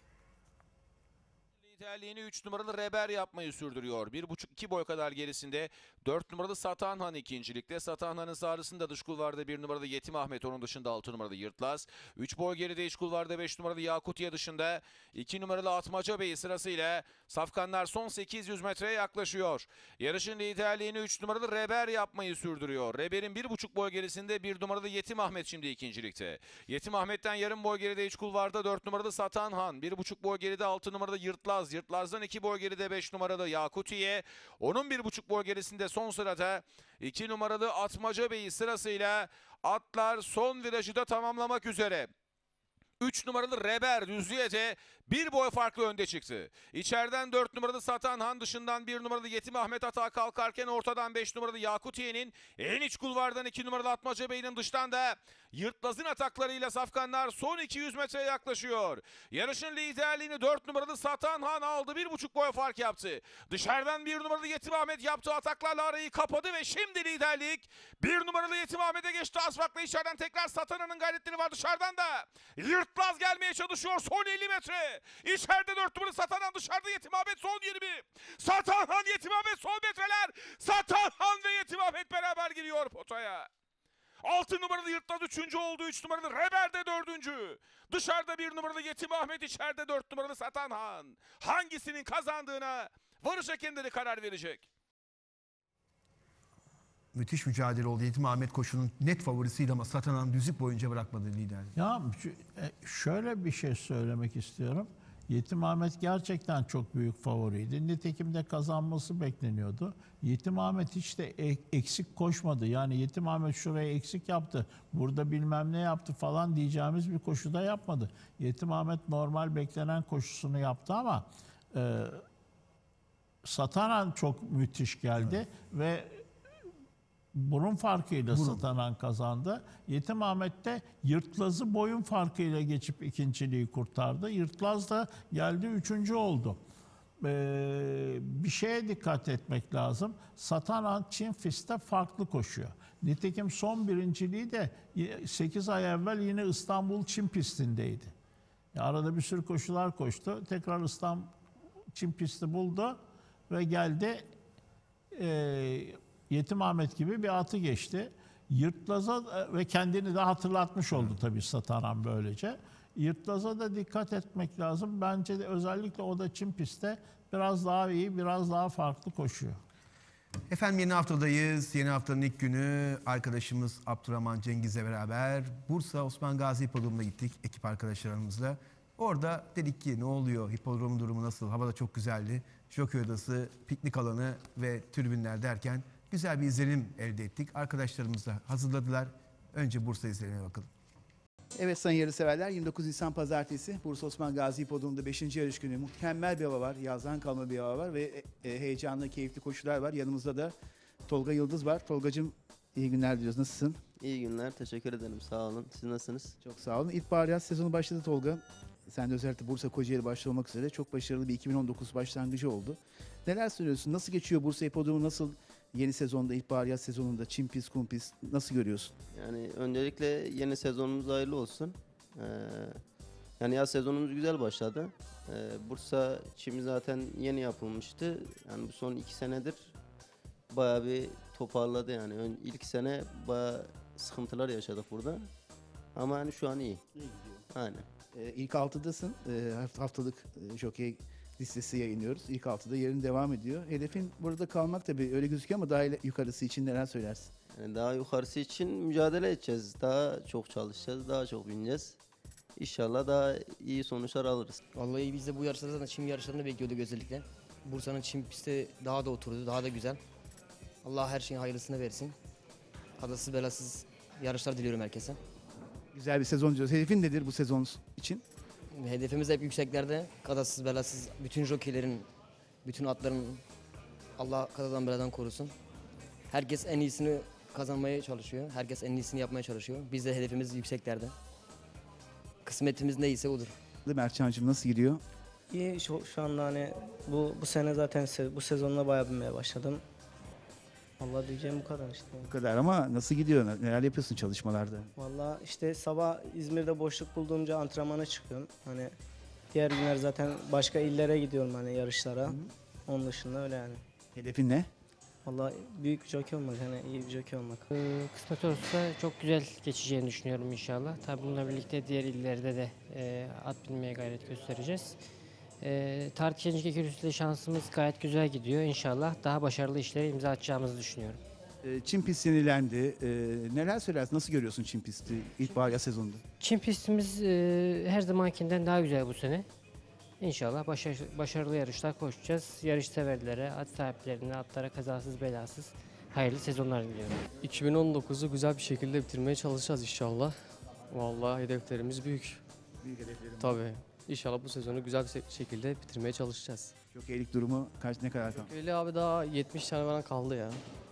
Liderliğini 3 numaralı Reber yapmayı sürdürüyor. 1.5-2 boy kadar gerisinde 4 numaralı Satanhan ikincilikte. Satanhan'ın sağrısında dış kulvarda 1 numaralı Yetim Ahmet onun dışında 6 numaralı Yırtlaz. 3 boy geride iç kulvarda 5 numaralı Yakutiye dışında 2 numaralı Atmaca Bey sırasıyla Safkanlar son 800 metreye yaklaşıyor. Yarışın liderliğini 3 numaralı Reber yapmayı sürdürüyor. Reber'in 1.5 boy gerisinde 1 numaralı Yetim Ahmet şimdi ikincilikte. Yetim Ahmet'ten yarım boy geride iç kulvarda 4 numaralı Satanhan. 1.5 boy geride 6 numaralı Yırtlaz. Yırtlaz'dan 2 boy geride 5 numaralı Yakutiye. Onun 1.5 boy gerisinde son sırada 2 numaralı Atmaca Bey sırasıyla atlar son virajı da tamamlamak üzere. 3 numaralı Reber düzlüğe de bir boy farklı önde çıktı. İçeriden 4 numaralı Satanhan dışından 1 numaralı Yetim Ahmet Ata kalkarken ortadan 5 numaralı Yakutiye'nin en iç kulvardan 2 numaralı Atmaca Bey'in dıştan da Yırtlaz'ın ataklarıyla Safkanlar son 200 metreye yaklaşıyor. Yarışın liderliğini 4 numaralı Satanhan aldı. 1,5 boy fark yaptı. Dışarıdan 1 numaralı Yetim Ahmet yaptığı ataklarla arayı kapadı ve şimdi liderlik 1 numaralı Yetim Ahmet'e geçti. Az farklı içeriden tekrar Satanhan'ın gayretleri var dışarıdan da. Yırtlaz gelmeye çalışıyor son 50 metre. İçeride 4 numaralı Satanhan dışarıda Yetim Ahmet son 20. Satanhan Yetim Ahmet son metreler. Satanhan ve Yetim Ahmet beraber giriyor potaya. 6 numaralı Yırtlaz 3. oldu. 3 numaralı Reber de 4. Dışarıda 1 numaralı Yetim Ahmet, içeride 4 numaralı Satanhan. Hangisinin kazandığına varış hakemleri karar verecek. Müthiş mücadele oldu. Yetim Ahmet koşunun net favorisiydi ama Satanan düzlük boyunca bırakmadı liderliği. Ya e, şöyle bir şey söylemek istiyorum. Yetim Ahmet gerçekten çok büyük favoriydi. Nitekim de kazanması bekleniyordu. Yetim Ahmet hiç de e- eksik koşmadı. Yani Yetim Ahmet şuraya eksik yaptı, burada bilmem ne yaptı falan diyeceğimiz bir koşuda yapmadı. Yetim Ahmet normal beklenen koşusunu yaptı ama e, Satanan çok müthiş geldi ve burun farkıyla Satanan kazandı. Yetim Ahmet de Yırtlaz'ı boyun farkıyla geçip ikinciliği kurtardı. Yırtlaz da geldi üçüncü oldu. Ee, bir şeye dikkat etmek lazım. Satanan Çin Fist'te farklı koşuyor. Nitekim son birinciliği de 8 ay evvel yine İstanbul Çin pistindeydi. Arada bir sürü koşular koştu. Tekrar İstanbul Çin pisti buldu ve geldi e, Yetim Ahmet gibi bir atı geçti. Yırtlaz'a ve kendini de hatırlatmış oldu tabii Sataran böylece. Yırtlaz'a da dikkat etmek lazım. Bence de özellikle o da Çin pistte biraz daha iyi, biraz daha farklı koşuyor. Efendim yeni haftadayız. Yeni haftanın ilk günü arkadaşımız Abdurrahman Cengiz'le beraber Bursa Osman Gazi Hipodromu'na gittik ekip arkadaşlarımızla. Orada dedik ki ne oluyor? Hipodromun durumu nasıl? Hava da çok güzeldi. Jockey odası, piknik alanı ve tribünler derken güzel bir izlenim elde ettik. Arkadaşlarımız da hazırladılar. Önce Bursa izlenime bakalım. Evet sayın yarışseverler 29 Nisan Pazartesi Bursa Osman Gazi Hipodromu'nda 5. yarış günü mükemmel bir hava var. Yazdan kalma bir hava var ve e, heyecanlı, keyifli koşular var. Yanımızda da Tolga Yıldız var. Tolgacığım iyi günler diliyoruz. Nasılsın? İyi günler, teşekkür ederim. Sağ olun. Siz nasılsınız? Çok sağ olun. İlkbahar yaz sezonu başladı Tolga. Sen de özellikle Bursa Kocaeli başta olmak üzere çok başarılı bir 2019 başlangıcı oldu. Neler söylüyorsun? Nasıl geçiyor Bursa Hipodromu? Nasıl yeni sezonda, ilkbahar yaz sezonunda çim pist, kum pist nasıl görüyorsun? Yani öncelikle yeni sezonumuz hayırlı olsun. Ee, yani yaz sezonumuz güzel başladı. Ee, Bursa çimi zaten yeni yapılmıştı. Yani bu son iki senedir bayağı bir toparladı yani. Ön, ilk sene bayağı sıkıntılar yaşadık burada. Ama hani şu an iyi. İyi gidiyor. Aynen. Ee, ilk altıdasın. Ee, haft- haftalık e, jokey listesi yayınlıyoruz. İlk altıda yerin devam ediyor. Hedefin burada kalmak tabii öyle gözüküyor ama daha yukarısı için neler söylersin? Yani daha yukarısı için mücadele edeceğiz. Daha çok çalışacağız, daha çok bineceğiz. İnşallah daha iyi sonuçlar alırız. Vallahi biz de bu yarışlarda zaten çim yarışlarını bekliyorduk özellikle. Bursa'nın çim pisti daha da oturdu, daha da güzel. Allah her şeyin hayırlısını versin. Kazasız belasız yarışlar diliyorum herkese. Güzel bir sezon diyoruz. Hedefin nedir bu sezon için? Hedefimiz hep yükseklerde. Kazasız belasız bütün jokeylerin, bütün atların Allah kazadan beladan korusun. Herkes en iyisini kazanmaya çalışıyor. Herkes en iyisini yapmaya çalışıyor. Biz de hedefimiz yükseklerde. Kısmetimiz neyse odur. Mertcan'cığım nasıl gidiyor? İyi şu, şu anda hani bu bu sene zaten se- bu sezonla bayağı binmeye başladım. Allah diyeceğim bu kadar işte. Bu kadar ama nasıl gidiyor? Neler yapıyorsun çalışmalarda? Valla işte sabah İzmir'de boşluk bulduğumca antrenmana çıkıyorum. Hani diğer günler zaten başka illere gidiyorum hani yarışlara. Onun dışında öyle yani. Hedefin ne? Valla büyük bir jockey olmak hani iyi bir jockey olmak. Ee, Kısmet olursa çok güzel geçeceğini düşünüyorum inşallah. Tabii bununla birlikte diğer illerde de e, at binmeye gayret göstereceğiz. E, Gençlik Ekürüsü'yle şansımız gayet güzel gidiyor. İnşallah daha başarılı işlere imza atacağımızı düşünüyorum. Ee, Çin pisti yenilendi. Ee, neler söylersin? Nasıl görüyorsun Çin pisti ilkbahar yaz sezonunda? Çin pistimiz e, her zamankinden daha güzel bu sene. İnşallah başar- başarılı yarışlar koşacağız. Yarış severlere, at sahiplerine, atlara kazasız belasız hayırlı sezonlar diliyorum. 2019'u güzel bir şekilde bitirmeye çalışacağız inşallah. Vallahi hedeflerimiz büyük. Büyük hedeflerim. Tabii. İnşallah bu sezonu güzel bir şekilde bitirmeye çalışacağız. Jokeylik durumu kaç ne kadar kaldı? Öyle abi daha 70 tane falan kaldı ya.